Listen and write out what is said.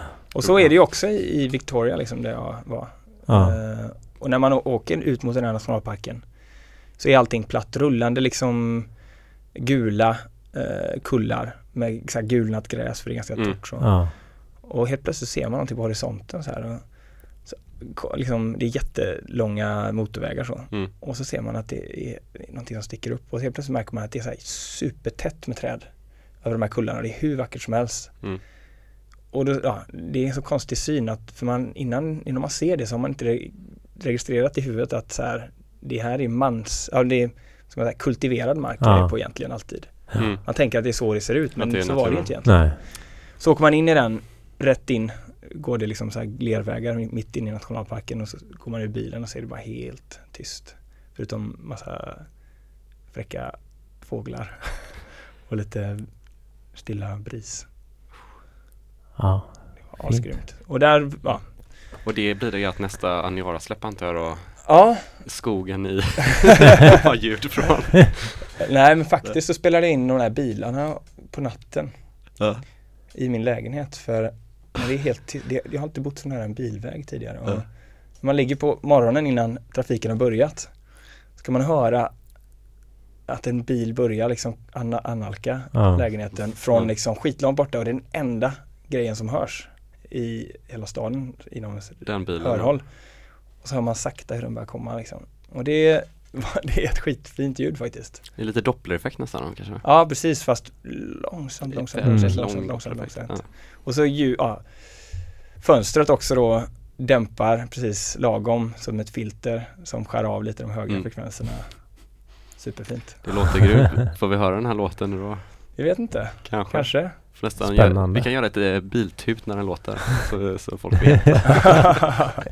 Och så är det ju också i, Victoria liksom där jag var. Ja. Eh, och när man åker ut mot den här nationalparken så är allting platt, rullande liksom gula eh, kullar med så här gulnat gräs för det är ganska Mm. torrt. Så. ja. Och helt plötsligt ser man någonting på horisonten så här. Och, så, liksom, det är jättelånga motorvägar så. Mm. Och så ser man att det är någonting som sticker upp och helt plötsligt märker man att det är så här supertätt med träd över de här kullarna. Det är hur vackert som helst. Mm. Och då, ja, det är en så konstig syn att för man, innan, innan man ser det så har man inte re- registrerat i huvudet att så här, det här är mans, ja det är ska man säga, kultiverad mark Ja. på egentligen alltid. Mm. Man tänker att det är så det ser ut men så var det inte egentligen. Nej. Så åker man in i den, rätt in, går det liksom så här lervägar mitt in i nationalparken och så går man ur bilen och ser det bara helt tyst. Förutom massa fräcka fåglar och lite stilla bris. Ja. Asgrymt. Och där, ja. Och det blir det ju att nästa Aniara-släpp antar jag då Ja, skogen i har ljud från. nej men faktiskt så spelar det in de där bilarna på natten Ja. i min lägenhet för det är helt det, jag har inte bott så nära en bilväg tidigare. Och Ja. man ligger på morgonen innan trafiken har börjat ska man höra att en bil börjar liksom anna, annalka Ja. lägenheten från Ja. liksom skitlångt borta och det är den enda grejen som hörs i hela staden inom Den bilen. hörhåll. Och så hör man sakta hur den börjar komma liksom. Och det, det är ett skitfint ljud faktiskt. Det är lite dopplereffekt nästan kanske. Ja precis fast långsamt, långsamt, Mm. långsamt, Lång långsamt, långsamt, långsamt. Och så ljud, ja. Fönstret också då dämpar precis lagom som ett filter som skär av lite de höga Mm. frekvenserna. Superfint. Det låter grymt. Får vi höra den här låten nu då? Jag vet inte, Kanske. kanske. Nästan Spännande. Gör, vi kan göra ett eh, biltut när den låter så, så folk vet.